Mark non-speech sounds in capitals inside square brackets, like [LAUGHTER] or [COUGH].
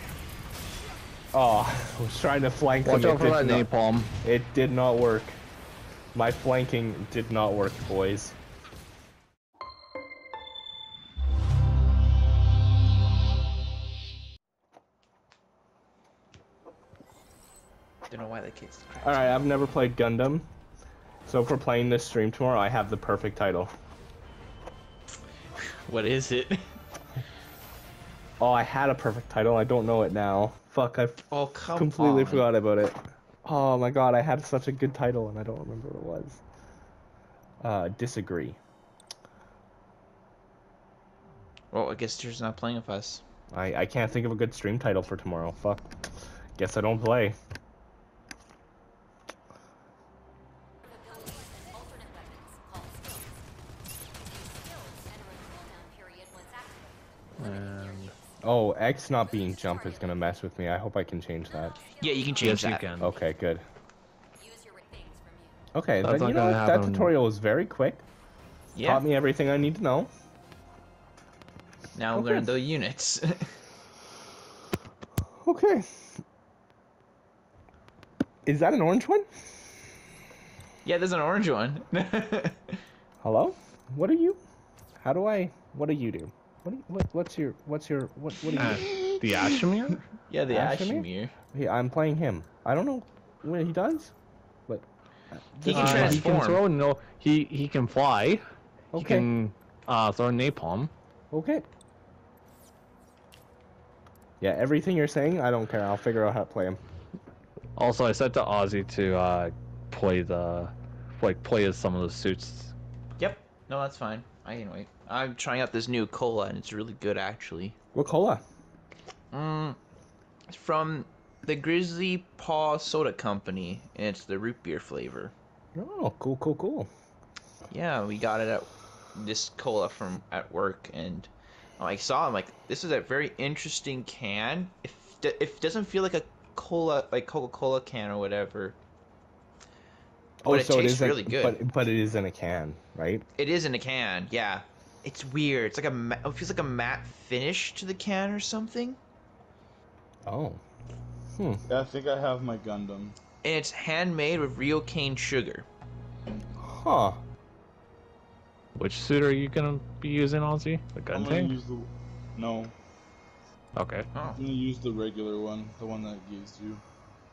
Oh, [LAUGHS] I was trying to flank Watch him. out It for that did, not, napalm. it did not work. My flanking did not work, boys. Don't know why the kids. All right, I've never played Gundam, so if we're playing this stream tomorrow, I have the perfect title. What is it? Oh, I had a perfect title. I don't know it now. Fuck, I Oh completely on. forgot about it. Oh my god, I had such a good title and I don't remember what it was. Uh, disagree. Well, I guess you're not playing with us. I I can't think of a good stream title for tomorrow. Fuck. Guess I don't play. X not being jump is gonna mess with me. I hope I can change that. Yeah, you can change yes, you that. can. Okay, good. Use your things from you. Okay, That's then you know that tutorial was very quick. Yeah. Taught me everything I need to know. Now Okay. learn the units. [LAUGHS] Okay. Is that an orange one? yeah, there's an orange one. [LAUGHS] Hello? What are you? How do I? What do you do? What? Do you, what what's your? What's your? What? What do you? Uh, the Asshimar? yeah, the Asshimar? Asshimar. He, I'm playing him. I don't know what he does, but He can Uh, transform. He can throw no. He he can fly. He okay, can uh, throw napalm. okay. Yeah, everything you're saying, I don't care. I'll figure out how to play him. Also, I said to Auzzy to uh, play the like play as some of the suits. Yep. No, that's fine. I can wait. I'm trying out this new cola, and it's really good actually. What cola? Mm, it's from the Grizzly Paw Soda Company, and it's the root beer flavor. Oh, cool, cool, cool. Yeah, we got it at this cola from at work, and I saw. I'm like, this is a very interesting can. If if it doesn't feel like a cola, like Coca Cola can or whatever. But it tastes in- really good. But but it is in a can, right? It is in a can. Yeah, it's weird. It's like a ma- it feels like a matte finish to the can or something, Oh. Hmm. Yeah, I think I have my Gundam. and it's handmade with real cane sugar. Huh. Which suit are you gonna be using, Auzzy? The gun I'm gonna tank? use the. No, Okay. Oh, I'm gonna use the regular one, the one that gives you.